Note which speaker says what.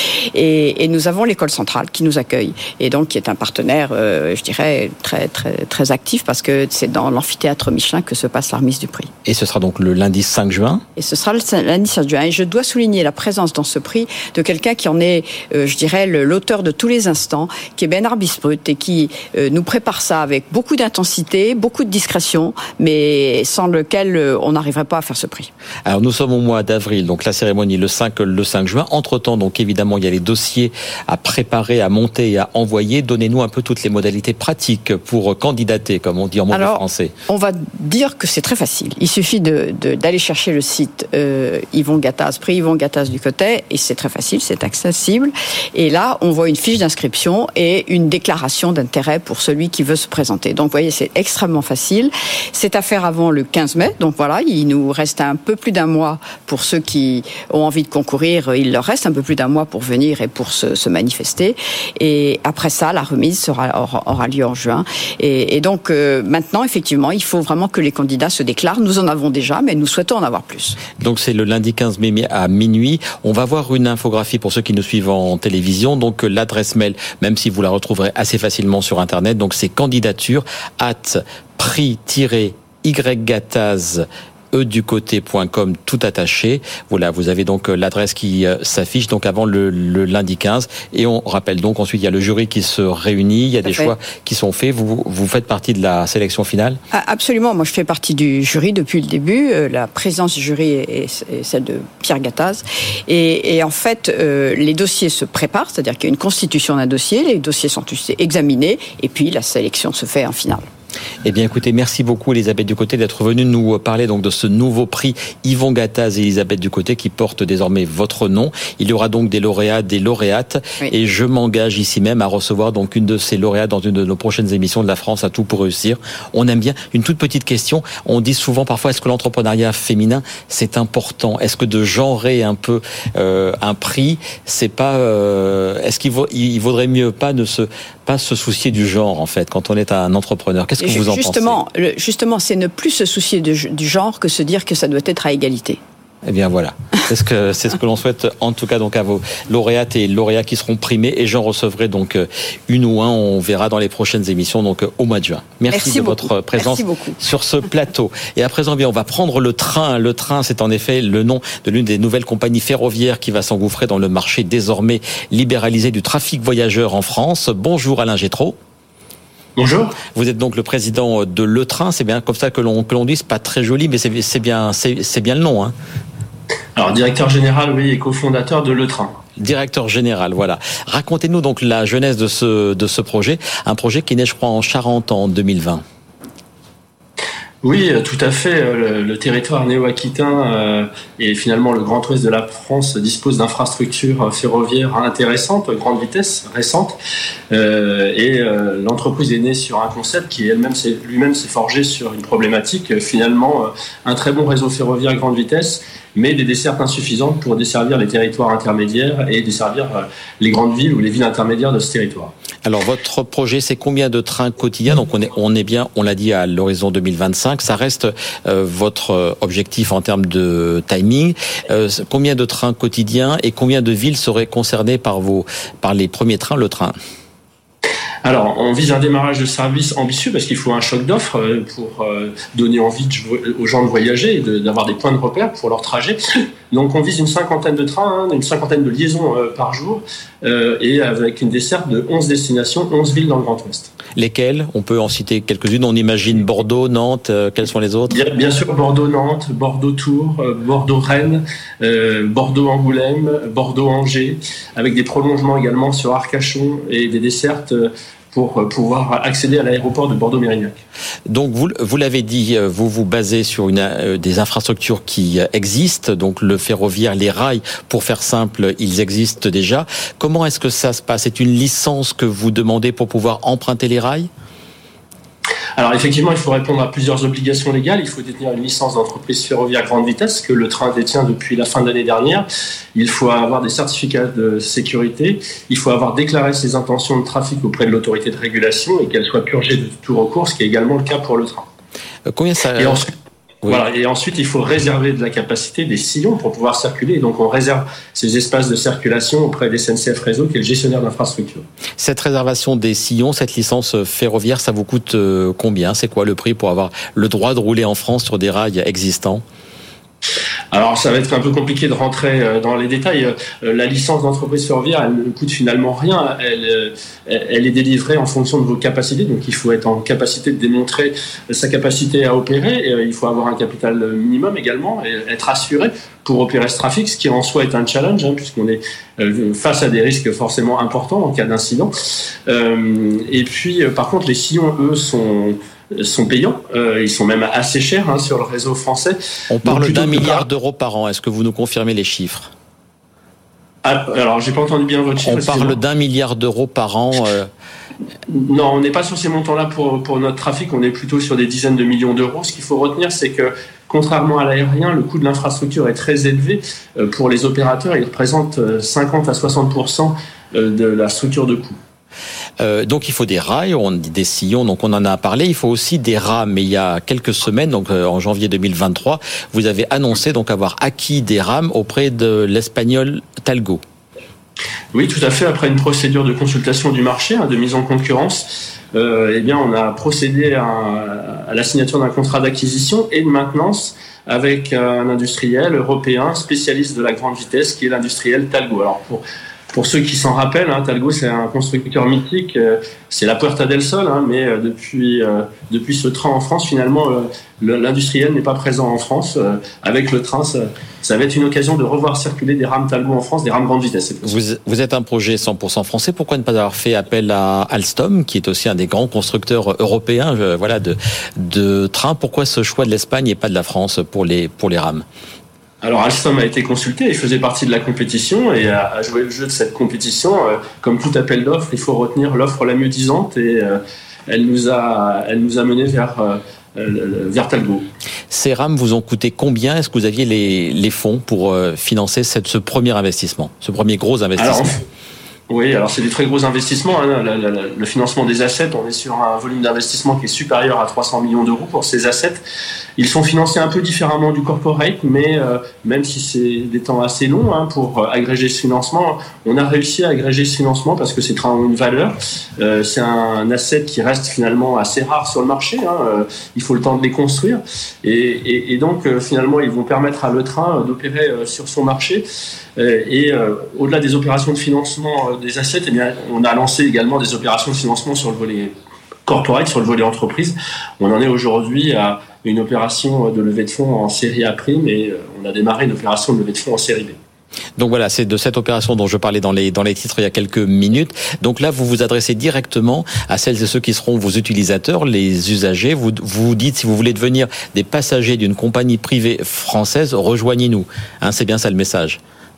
Speaker 1: Et, et, nous avons l'école centrale qui nous accueille. Et donc, qui est un partenaire, euh, je dirais, très, très, très actif parce que c'est dans l'amphithéâtre Michelin que se passe la remise du prix.
Speaker 2: Et ce sera donc le lundi 5 juin
Speaker 1: Et ce sera le lundi 5 juin. Et je dois souligner la présence dans ce prix de quelqu'un qui en est, euh, je dirais, l'auteur de tous les instants, qui est Bernard Bisbrut et qui nous prépare ça avec beaucoup d'intensité, beaucoup de discrétion, mais sans lequel euh, on n'arriverait pas à faire ce prix.
Speaker 2: Alors nous sommes au mois d'avril, donc la cérémonie le 5, le 5 juin. Entre-temps, donc évidemment, il y a les dossiers à préparer, à monter et à envoyer. Donnez-nous un peu toutes les modalités pratiques pour candidater, comme on dit en mauvais français.
Speaker 1: On va dire que c'est très facile. Il suffit d'aller de, chercher le site euh, Yvon Gattaz, prix Yvon Gattaz du côté, et c'est très facile, c'est accessible. Et là, on voit une fiche d'inscription et une déclaration d'intérêt pour celui qui veut se présenter. Donc, vous voyez, c'est extrêmement facile. C'est à faire avant le 15 mai. Donc voilà, il nous reste un peu plus d'un mois pour ceux qui ont envie de concourir. Il leur reste un peu plus d'un mois pour venir et pour se, manifester. Et après ça, la remise sera, aura, lieu en juin. Et, donc euh, maintenant, effectivement, il faut vraiment que les candidats se déclarent. Nous en avons déjà, mais nous souhaitons en avoir plus.
Speaker 2: Donc c'est le lundi 15 mai à minuit. On va voir une infographie pour ceux qui nous suivent en télévision. Donc l'adresse mail, même si vous la retrouverez assez facilement sur Internet, donc c'est candidature at prix-ygataz educoté.com tout attaché. Voilà, vous avez donc euh, l'adresse qui euh, s'affiche donc avant le, lundi 15 et on rappelle donc ensuite il y a le jury qui se réunit, il y a des choix qui sont faits. Vous vous faites partie de la sélection finale?
Speaker 1: Ah, Absolument, moi je fais partie du jury depuis le début. Euh, la présence du jury est, celle de Pierre Gattaz. Et, en fait les dossiers se préparent, c'est-à-dire qu'il y a une constitution d'un dossier, les dossiers sont examinés. Et puis la sélection se fait en finale.
Speaker 2: Eh bien, écoutez, merci beaucoup, Elisabeth Ducoté, d'être venue nous parler donc de ce nouveau prix Yvon Gattaz et Elisabeth Ducoté qui porte désormais votre nom. Il y aura donc des lauréats, des lauréates, et je m'engage ici même à recevoir donc une de ces lauréates dans une de nos prochaines émissions de la France à tout pour réussir. On aime bien une toute petite question. On dit souvent parfois est-ce que l'entrepreneuriat féminin c'est important? Est-ce que de genrer un peu euh, un prix, c'est pas euh, Est-ce qu'il vaut, il vaudrait mieux pas ne se pas se soucier du genre en fait quand on est un entrepreneur? Qu'est-ce que vous en
Speaker 1: justement, pensez Justement, c'est ne plus se soucier du genre que se dire que ça doit être à égalité.
Speaker 2: Eh bien voilà, c'est ce que c'est ce que l'on souhaite en tout cas donc à vos lauréates et lauréats qui seront primés et j'en recevrai donc euh, une ou un, on verra dans les prochaines émissions donc euh, au mois de juin. Merci, de votre présence sur ce plateau. Et à présent bien on va prendre le train. Le train c'est en effet le nom de l'une des nouvelles compagnies ferroviaires qui va s'engouffrer dans le marché désormais libéralisé du trafic voyageur en France. Bonjour Alain Gétraud.
Speaker 3: Bonjour.
Speaker 2: Vous êtes donc le président de Le Train, c'est bien comme ça que l'on que l'on dit, c'est pas très joli, mais c'est bien c'est bien le nom. Hein.
Speaker 3: Alors directeur général, oui, et cofondateur de Le Train.
Speaker 2: Directeur général, voilà. Racontez-nous donc la jeunesse de ce de ce projet, un projet qui naît, je crois, en Charente en 2020.
Speaker 3: Oui, euh, tout à fait. Euh, le, territoire néo-aquitain euh, et finalement le Grand Ouest de la France dispose d'infrastructures ferroviaires intéressantes, grande vitesse, récentes. et l'entreprise est née sur un concept qui elle-même lui-même s'est forgé sur une problématique. Finalement, un très bon réseau ferroviaire grande vitesse mais des dessertes insuffisantes pour desservir les territoires intermédiaires et desservir euh, les grandes villes ou les villes intermédiaires de ce territoire.
Speaker 2: Alors votre projet, c'est combien de trains quotidiens? Donc on est, bien, on l'a dit à l'horizon 2025. Ça reste euh, votre euh, objectif en termes de timing. combien de trains quotidiens et combien de villes seraient concernées par vos, par les premiers trains, le train?
Speaker 3: Alors, on vise un démarrage de service ambitieux parce qu'il faut un choc d'offres euh, pour euh, donner envie aux gens de voyager et d'avoir des points de repère pour leur trajet. Donc, on vise une cinquantaine de trains, hein, une cinquantaine de liaisons euh, par jour et avec une desserte de 11 destinations, 11 villes dans le Grand Ouest.
Speaker 2: Lesquelles? On peut en citer quelques-unes. On imagine Bordeaux, Nantes. quelles sont les autres?
Speaker 3: Bien, sûr, Bordeaux-Nantes, Bordeaux-Tours, Bordeaux-Rennes, Bordeaux-Angoulême, Bordeaux-Angers, avec des prolongements également sur Arcachon et des dessertes pour euh, pouvoir accéder à l'aéroport de Bordeaux-Mérignac.
Speaker 2: Donc vous, vous l'avez dit, euh, vous vous basez sur une, euh, des infrastructures qui existent, donc le ferroviaire, les rails, pour faire simple, ils existent déjà. Comment est-ce que ça se passe? C'est une licence que vous demandez pour pouvoir emprunter les rails?
Speaker 3: Alors effectivement, il faut répondre à plusieurs obligations légales. Il faut détenir une licence d'entreprise ferroviaire grande vitesse que le train détient depuis la fin de l'année dernière. Il faut avoir des certificats de sécurité. Il faut avoir déclaré ses intentions de trafic auprès de l'autorité de régulation et qu'elle soit purgée de tout recours, ce qui est également le cas pour le train.
Speaker 2: Euh, combien ça
Speaker 3: voilà. Et ensuite, il faut réserver de la capacité des sillons pour pouvoir circuler. Donc, on réserve ces espaces de circulation auprès des SNCF Réseau, qui est le gestionnaire d'infrastructure.
Speaker 2: Cette réservation des sillons, cette licence ferroviaire, ça vous coûte euh, combien? C'est quoi le prix pour avoir le droit de rouler en France sur des rails existants?
Speaker 3: Alors ça va être un peu compliqué de rentrer euh, dans les détails. Euh, la licence d'entreprise ferroviaire, elle ne coûte finalement rien. Elle, euh, elle est délivrée en fonction de vos capacités. Donc il faut être en capacité de démontrer sa capacité à opérer. il faut avoir un capital minimum également et être assuré pour opérer ce trafic, ce qui en soi est un challenge, hein, puisqu'on est face à des risques forcément importants en cas d'incident. et puis, par contre, les sillons, eux, sont sont payants. Euh, ils sont même assez chers hein, sur le réseau français.
Speaker 2: On parle d'un milliard d'euros par an. Est-ce que vous nous confirmez les chiffres?
Speaker 3: Ah, Alors, j'ai pas entendu bien votre chiffre.
Speaker 2: On parle d'un milliard d'euros par an. Euh.
Speaker 3: Non, on n'est pas sur ces montants-là pour, pour notre trafic. On est plutôt sur des dizaines de millions d'euros. Ce qu'il faut retenir, c'est que Contrairement à l'aérien, le coût de l'infrastructure est très élevé. Euh, pour les opérateurs, il représente 50 à 60% de la structure de coût.
Speaker 2: Euh, donc il faut des rails, on dit des sillons, donc on en a parlé. Il faut aussi des rames. Mais il y a quelques semaines, donc euh, en janvier 2023, vous avez annoncé donc avoir acquis des rames auprès de l'espagnol Talgo.
Speaker 3: Oui, tout à fait. Après une procédure de consultation du marché, hein, de mise en concurrence, euh, eh on a procédé à, la signature d'un contrat d'acquisition et de maintenance avec un industriel européen spécialiste de la grande vitesse, qui est l'industriel Talgo. Pour ceux qui s'en rappellent, hein, Talgo c'est un constructeur mythique, euh, c'est la Puerta del Sol, hein, mais euh, depuis euh, depuis ce train en France, finalement, l'industriel n'est pas présent en France. avec le train, ça, va être une occasion de revoir circuler des rames Talgo en France, des rames grande vitesse.
Speaker 2: Vous, êtes un projet 100% français. Pourquoi ne pas avoir fait appel à Alstom, qui est aussi un des grands constructeurs européens, voilà, de de trains? Pourquoi ce choix de l'Espagne et pas de la France pour les pour les rames?
Speaker 3: Alors Alstom a été consulté, il faisait partie de la compétition et a, joué le jeu de cette compétition. Euh, comme tout appel d'offres, il faut retenir l'offre la mieux disante et euh, elle nous a, elle nous a mené vers euh, vers Talgo.
Speaker 2: Ces rames vous ont coûté combien? Est-ce que vous aviez les, les fonds pour financer cette, ce premier investissement, ce premier gros investissement?
Speaker 3: Oui, alors c'est des très gros investissements. Hein. le financement des assets, on est sur un volume d'investissement qui est supérieur à 300 millions d'euros pour ces assets. Ils sont financés un peu différemment du corporate, mais euh, même si c'est des temps assez longs hein, pour euh, agréger ce financement, on a réussi à agréger ce financement parce que ces trains ont une valeur. Euh, c'est un asset qui reste finalement assez rare sur le marché. Hein. il faut le temps de les construire. Et donc, finalement, ils vont permettre à le train d'opérer sur son marché. Et au-delà des opérations de financement des assets, eh bien, on a lancé également des opérations de financement sur le volet corporate, sur le volet entreprise. On en est aujourd'hui à une opération de levée de fonds en série A prime et euh, on a démarré une opération de levée de fonds en série B.
Speaker 2: Donc voilà, c'est de cette opération dont je parlais dans les, dans les titres il y a quelques minutes. Donc là, vous vous adressez directement à celles et ceux qui seront vos utilisateurs, les usagers. Vous vous dites, si vous voulez devenir des passagers d'une compagnie privée française, rejoignez-nous. Hein, c'est bien ça le message.